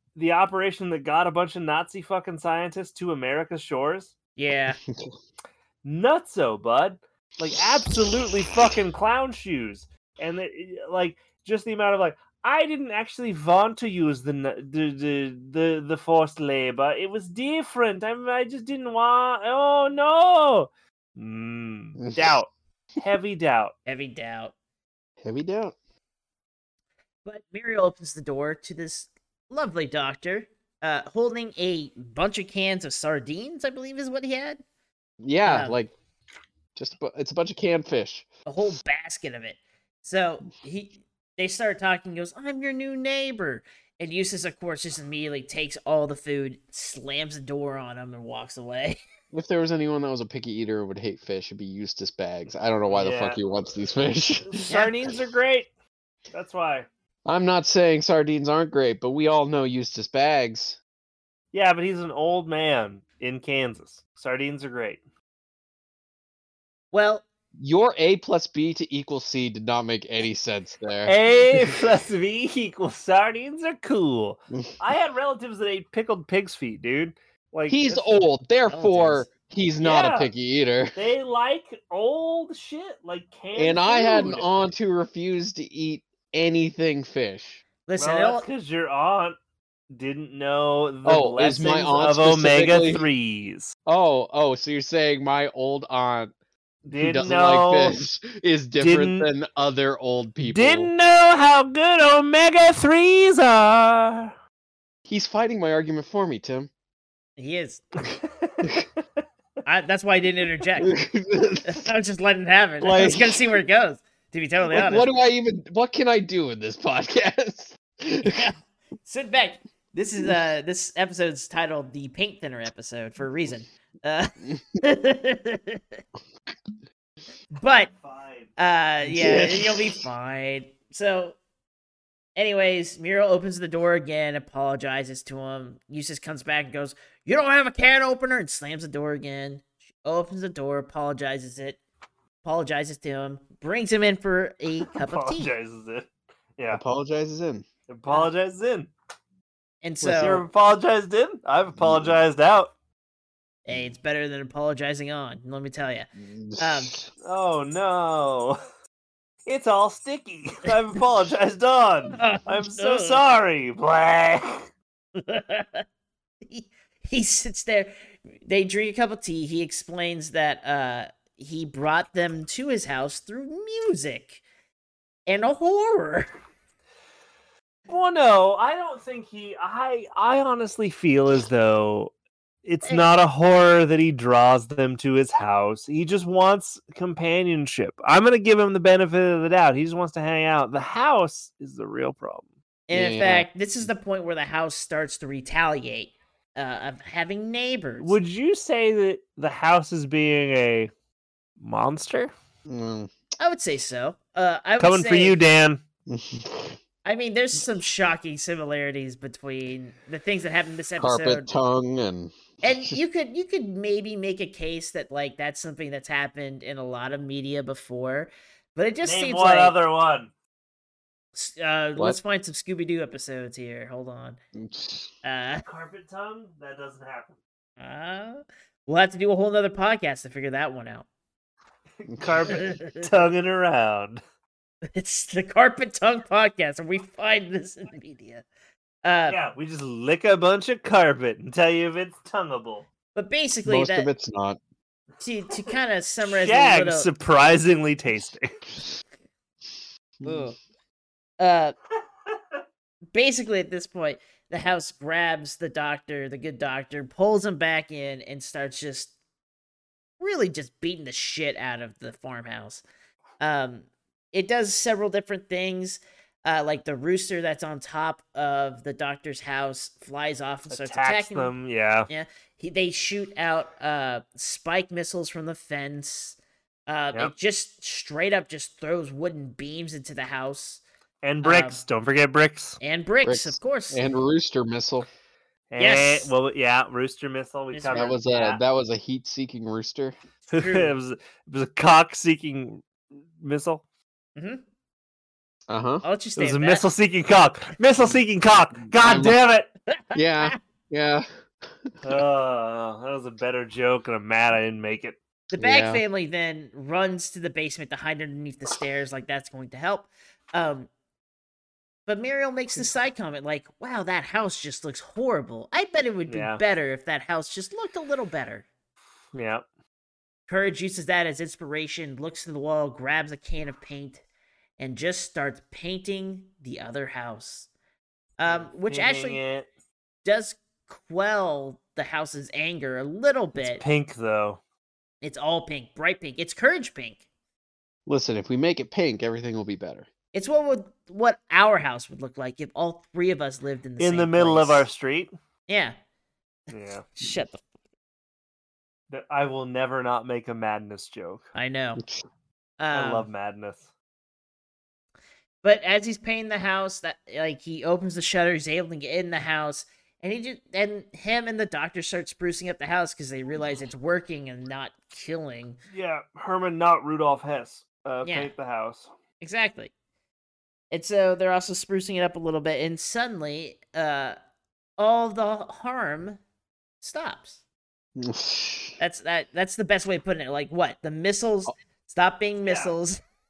the operation that got a bunch of Nazi fucking scientists to America's shores? Yeah. Nutso, bud. Like absolutely fucking clown shoes. And it, like just the amount of like I didn't actually want to use the n- the the the, the forced labor. It was different. I I just didn't want. Oh no. Mm, doubt. Heavy doubt. Heavy doubt. Heavy doubt. But Muriel opens the door to this lovely doctor, uh, holding a bunch of cans of sardines, I believe is what he had. Yeah, Um, like just a bu- it's a bunch of canned fish. a whole basket of it. So he they start talking, he goes, I'm your new neighbor. And Eustace, of course, just immediately takes all the food, slams the door on him, and walks away. If there was anyone that was a picky eater and would hate fish, it'd be Eustace Bags. I don't know why the Yeah. fuck he wants these fish. Sardines are great. That's why. I'm not saying sardines aren't great, but we all know Eustace Bags. Yeah, but he's an old man in Kansas. Sardines are great. Well, Your A plus B to equal C did not make any sense there. A plus V equals sardines are cool. I had relatives that ate pickled pig's feet, dude. Like he's it's- old, therefore he's not Yeah. a picky eater. They like old shit, like canned. And I had an food. aunt who refused to eat anything fish. listen, it Well, all, that's because your aunt didn't know the Oh, is blessings my aunt of omega specifically- threes. Oh, oh, so you're saying my old aunt who Didn't doesn't know. like fish is different didn't- than other old people. Didn't know how good omega threes are. He's fighting my argument for me, Tim. he is. I, that's why I didn't interject. I was just letting him have it. I was Like- gonna see where it goes. To be totally Like, honest, what do I even? What can I do in this podcast? sit back. This is uh, this episode's titled the paint thinner episode for a reason. Uh, but Uh, Yeah. yeah, you'll be fine. So, anyways, Muriel opens the door again, apologizes to him. Eustace comes back and goes, "You don't have a can opener," and slams the door again. She opens the door, apologizes it, apologizes to him, brings him in for a cup of tea, apologizes in. Yeah, Apologizes in. apologizes in. and So, you so apologized in. I've apologized out. hey, it's better than apologizing on. Let me tell you. Um, Oh no, it's all sticky. I've apologized on. Oh, I'm so sorry. Blah. he, he sits there. They drink a cup of tea. He explains that uh, he brought them to his house through music and a horror. Well, no, I don't think he. I I honestly feel as though it's Eh. not a horror that he draws them to his house. He just wants companionship. I'm gonna give him the benefit of the doubt. He just wants to hang out. The house is the real problem. And in Yeah. fact, this is the point where the house starts to retaliate uh, of having neighbors. Would you say that the house is being a monster? Mm. I would say so. Uh, I would Coming for say- you, Dan. I mean, there's some shocking similarities between the things that happened this episode. Carpet tongue and and you could you could maybe make a case that like that's something that's happened in a lot of media before but it just seems like one. s- uh, What? let's find some scooby-doo episodes here hold on uh, Carpet tongue? That doesn't happen. uh we'll have to do a whole nother podcast to figure that one out Carpet tonguing around. it's the carpet tongue podcast where we find this in media uh, yeah, we just lick a bunch of carpet and tell you if it's tongueable. but basically Most that of it's not. to, to kind of summarize a Shag little, surprisingly tasty. Ugh. Uh, basically, at this point, the house grabs the doctor, the good doctor, pulls him back in, and starts just really just beating the shit out of the farmhouse. Um, it does several different things. Uh, like the rooster that's on top of the doctor's house flies off and starts Attacks attacking them, yeah. he, they shoot out uh spike missiles from the fence. Uh, Yep. It just straight up just throws wooden beams into the house Um, And bricks. Don't forget bricks. and bricks, Bricks of course. And rooster missile. And, Yes. Eh, Well, yeah, rooster missile. We Yes, covered That was a yeah. that was a heat seeking rooster. it, true. was, it was a cock seeking missile. Uh huh. I'll let you It stay. was a Uh-huh. with that. missile seeking cock. Missile seeking cock. God Mm. I'm- damn it. yeah, yeah. Oh, that was a better joke, and I'm mad I didn't make it. The Bag Yeah. family then runs to the basement to hide underneath the stairs, like that's going to help. Um, but Muriel makes the side comment, like, "Wow, that house just looks horrible. I bet it would be Yeah. better if that house just looked a little better." Yeah. Courage uses that as inspiration, looks to the wall, grabs a can of paint, and just starts painting the other house. Um, which Painting actually it. does quell the house's anger a little bit. It's pink though. It's all pink, bright pink. It's courage pink. Listen, if we make it pink, everything will be better. It's what would what our house would look like if all three of us lived in the in same the middle of place. our street. yeah. Yeah. Shut the. That I will never not make a madness joke. I know. I Um, love madness. But as he's painting the house, that like he opens the shutter, he's able to get in the house, and he just and him and the doctor start sprucing up the house because they realize it's working and not killing. Yeah, Herman, not Rudolph Hess. Uh, Yeah. Paint the house. Exactly. And so they're also sprucing it up a little bit, and suddenly, uh, all the harm stops. That's that. That's the best way of putting it. Like what? The missiles stop being missiles.